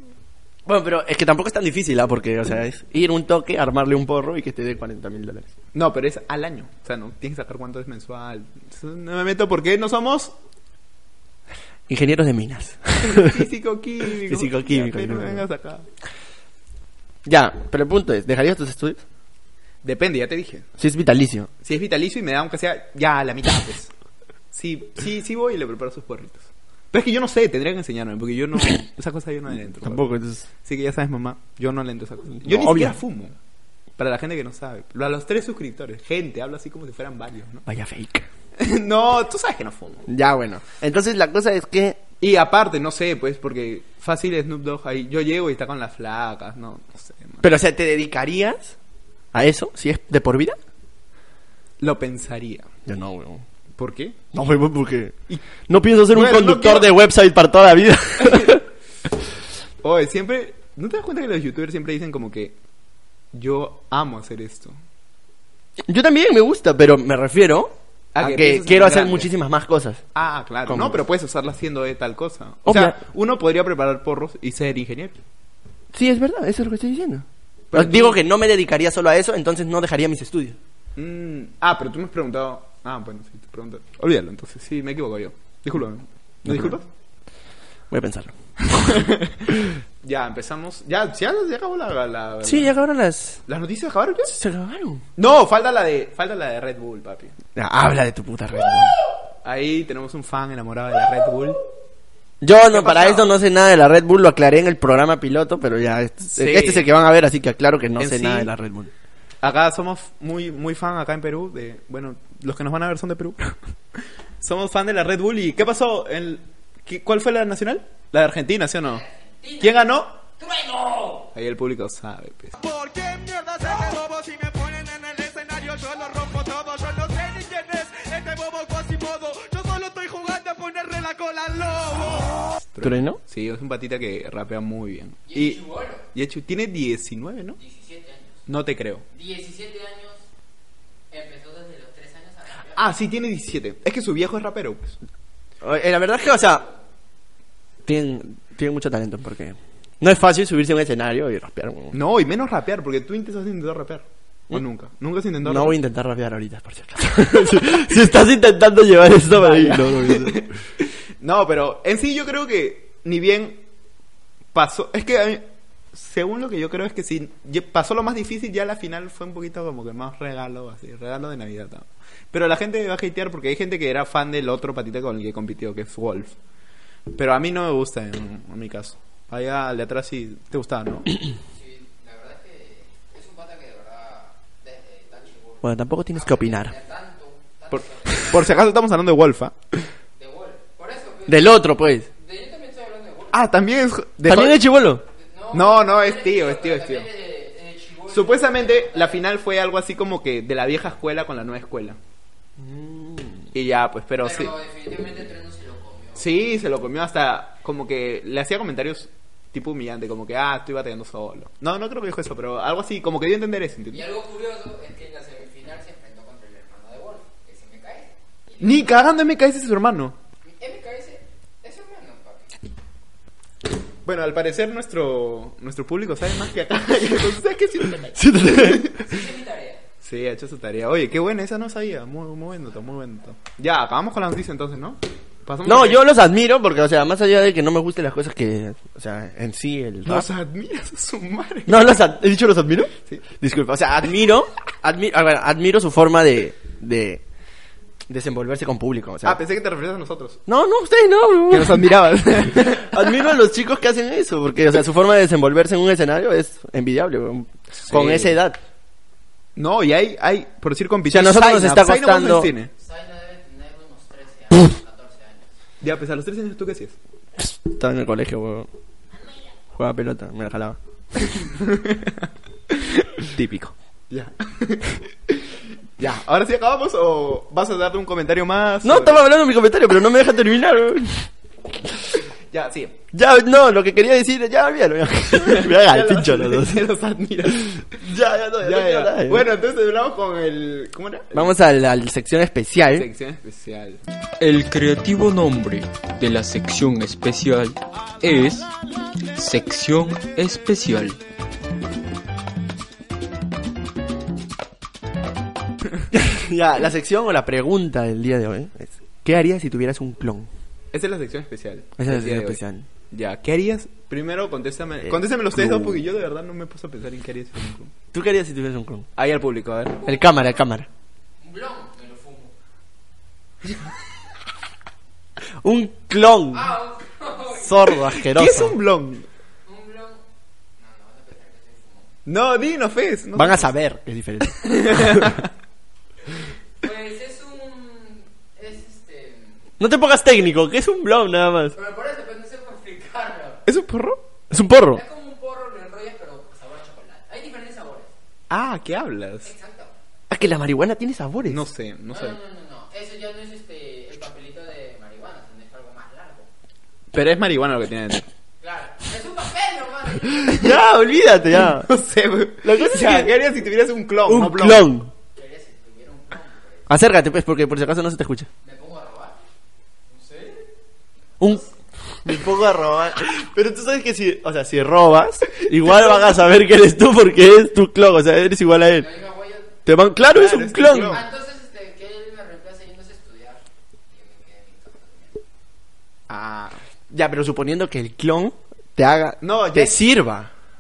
Bueno, pero es que tampoco es tan difícil, ¿ah? Porque, o sea, es ir un toque, armarle un porro y que te dé 40 mil dólares. No, pero es al año. O sea, no tienes que sacar cuánto es mensual. No me meto porque no somos Ingenieros de minas. físico-químico. Físico-químico, Ya, pero no. vengas acá. ya, pero el punto es, ¿dejarías tus estudios? Depende, ya te dije. Si es vitalicio. Si es vitalicio y me da aunque sea ya a la mitad, pues. Sí, sí, sí voy y le preparo sus porritos. Pero es que yo no sé, tendría que enseñarme, porque yo no... Esa cosa yo no le entro. entonces... Así que ya sabes, mamá, yo no le entro a esa cosa. Yo ni obvio. siquiera fumo. Para la gente que no sabe. A los tres suscriptores. Gente, hablo así como si fueran varios, ¿no? Vaya fake. no, tú sabes que no fumo. Ya, bueno. Entonces la cosa es que... Y aparte, no sé, pues, porque fácil Snoop Dogg ahí. Yo llego y está con las flacas, no, no sé, man. Pero, o sea, ¿te dedicarías a eso? Si es de por vida. Lo pensaría. Yo no, weón. ¿Por qué? No, weón, porque... No pienso ser Bueno, un no conductor quiero- de website para toda la vida. Oye, siempre. ¿No te das cuenta que los youtubers siempre dicen como que. Yo amo hacer esto? Yo también me gusta, pero me refiero A a, que que pienses quiero en hacer grande. muchísimas más cosas. Ah, claro. ¿Cómo? No, pero puedes usarla haciendo de tal cosa. O Obvio. sea, uno podría preparar porros y ser ingeniero. Sí, es verdad, eso es lo que estoy diciendo. Pero Os tú- Digo que no me dedicaría solo a eso, entonces no dejaría mis estudios. Mm, ah, pero tú me has preguntado. Ah, bueno, sí, te pregunto. Olvídalo, entonces. Sí, me equivoco yo. Discúlpame. ¿No disculpas? Voy a pensarlo. Ya, empezamos. Ya, ya, ya acabó la, la- Sí, ya acabaron las... ¿Las noticias acabaron ya? Se acabaron. No, falta la de, falta la de Red Bull, papi. Ya, habla de tu puta red. Ahí tenemos un fan enamorado de la Red Bull. Yo no, para pasó? esto no sé nada de la Red Bull, lo aclaré en el programa piloto, pero ya, este, Sí. este es el que van a ver, así que aclaro que no En sé sí- nada de la Red Bull. Acá somos muy, muy fan acá en Perú de, bueno, los que nos van a ver son de Perú. somos fan de la Red Bull y ¿qué pasó? El- qué- ¿Cuál fue la nacional? La de Argentina, ¿sí o no? ¿Quién ganó? ¡Trueno! Ahí el público sabe, pues. ¿Por qué mierda se hace bobo si me ponen en el escenario? Yo lo rompo todo, yo no sé ni quién es este bobo cuasi modo. Yo solo estoy jugando a ponerle la cola al lobo. ¿Trueno? Sí, es un patita que rapea muy bien. Y, y hecho, tiene 19, ¿no? 17 años. No te creo. 17 años empezó desde los 3 años a cambiar. Ah, sí, tiene 17. Es que su viejo es rapero, pues. Eh, la verdad es que, o sea, tienen, tienen mucho talento, porque no es fácil subirse a un escenario y rapear. weón. No, y menos rapear, porque tú intentas intentar rapear. O nunca. Nunca has intentado No voy a rapear. intentar rapear ahorita, por cierto. si, si estás intentando llevar esto para ahí, no, no, no. No, pero en sí yo creo que ni bien pasó. Es que a mí, según lo que yo creo es que si ye- pasó lo más difícil, ya la final fue un poquito como que más regalo, así, regalo de Navidad. ¿no? Pero la gente va a hatear porque hay gente que era fan del otro patita con el que compitió, que es Wolf. Pero a mí no me gusta en, en mi caso. Allá de atrás sí te gustaba, ¿no? Sí, la verdad es que es un pata que de verdad desde tan chico Bueno, tampoco tienes que opinar. tanto, tanto Por, por si acaso estamos hablando de Wolf, ¿ah? de gol. Por eso, pues, Del otro, pues. de- yo también estoy hablando de gol. Ah, también es... de- ¿También es chivolo? No, no, es tío, es tío, es tío. También de, de Chibol. Mm. Supuestamente la final fue algo así como que de la vieja escuela con la nueva escuela. Y ya, pues, pero, sí. Pero definitivamente el tren no se lo comió. Sí, se lo comió hasta como que le hacía comentarios tipo humillante, como que, ah, estoy batallando solo. No, no creo que dijo eso, pero algo así, como que dio a entender eso. Y ¿entiendes? algo curioso es que en la semifinal se enfrentó contra el hermano de Wolf, que se me cae. Ni cagando MKS es su hermano. MKS es su hermano, papi. Bueno, al parecer nuestro nuestro público sabe más que acá. Entonces, ¿sabes qué? Sí, Esa es mi tarea. Sí, ha hecho su tarea. Oye, qué buena, esa no sabía. Muy, muy buen dato, muy buen dato. Ya, acabamos con la noticia entonces, ¿no? Pasamos No, a- yo los admiro porque, o sea, más allá de que no me gusten las cosas que, o sea, en sí el rap. Nos admiras a su madre. No, los ad- ¿he dicho los admiro? Sí. Disculpa, o sea, admiro, admi- a ver, admiro su forma de, de desenvolverse con público, o sea. Ah, pensé que te referías a nosotros. no, no, ustedes no. Que nos admirabas. Admiro a los chicos que hacen eso, porque, o sea, su forma de desenvolverse en un escenario es envidiable, weón. con esa edad. no, y hay, hay, por decir con sea, nosotros nos está costando- cine. Zaina debe tener unos 13 años, 14 años. Ya, pues a los 13 años, ¿tú qué hacías? Estaba en el colegio, weón. Jugaba pelota, me la jalaba. Típico. Ya. ya, ahora sí acabamos o vas a darte un comentario más. No, O- estaba hablando en mi comentario, pero no me deja terminar, weón. Ya, sí. Ya, no, lo que quería decir, ya, olvídalo. ya. Me haga el pincho los dos. los admiras. Ya, ya, no, ya, Ya, no quiero ya. nada, ya. Bueno, entonces hablamos con el. ¿Cómo era? Vamos a la sección especial. Sección especial. El creativo nombre de la sección especial es Sección Especial. Ya, la sección o la pregunta del día de hoy es: ¿Qué harías si tuvieras un clon? Esa es la sección especial. Esa es la Del día sección de hoy. especial. Ya, ¿qué harías? Primero, contéstame. Eh, uh. Contéstame ustedes dos club. porque yo de verdad no me puse a pensar en qué harías. con un club. ¿Tú qué harías si tuvieras un clon? Ahí al público, a ver. El cámara, el cámara. Un blon, me lo fumo. Un clon Ah, un sordo, ¿Qué asqueroso. es un blon? Un blon. No, no vas a pensar que soy fumón. No, dinos, Fez. No Van a saber que es diferente. Pues es un. Es este. No te pongas técnico, que es un blog nada más. Pero por eso, pues no sé cómo explicarlo. ¿Es un porro? Es un porro. Es como un porro que lo enrollas, pero sabor a chocolate. Hay diferentes sabores. Ah, ¿qué hablas? Exacto. Ah, que la marihuana tiene sabores. No sé, no No, sé. no, no, no, no. Eso ya no es este, el papelito de marihuana, sino es algo más largo. Pero es marihuana lo que tiene dentro. Claro. Es un papel, hermano. Ya, olvídate, ya. No sé, güey. La cosa es Ya, Ah. que- ¿qué harías si tuvieras un clon? un no blon? clon. Quería si tuviera un blon. pues. Acércate, pues, porque por si acaso no se te escucha. Me pongo a robar. No sé. Un. Me pongo a robar. Pero tú sabes que si, o sea, si robas, igual van a saber que eres tú porque es tu clon, o sea, eres igual a él. La misma huella. Te van, claro, es Claro, un es tu clon. clon. Ah, entonces este, que él me reemplace yéndose a estudiar. Y yo me quedé en mi casa también. Ah. Ya, pero suponiendo que el clon te haga, No, te ya- sirva.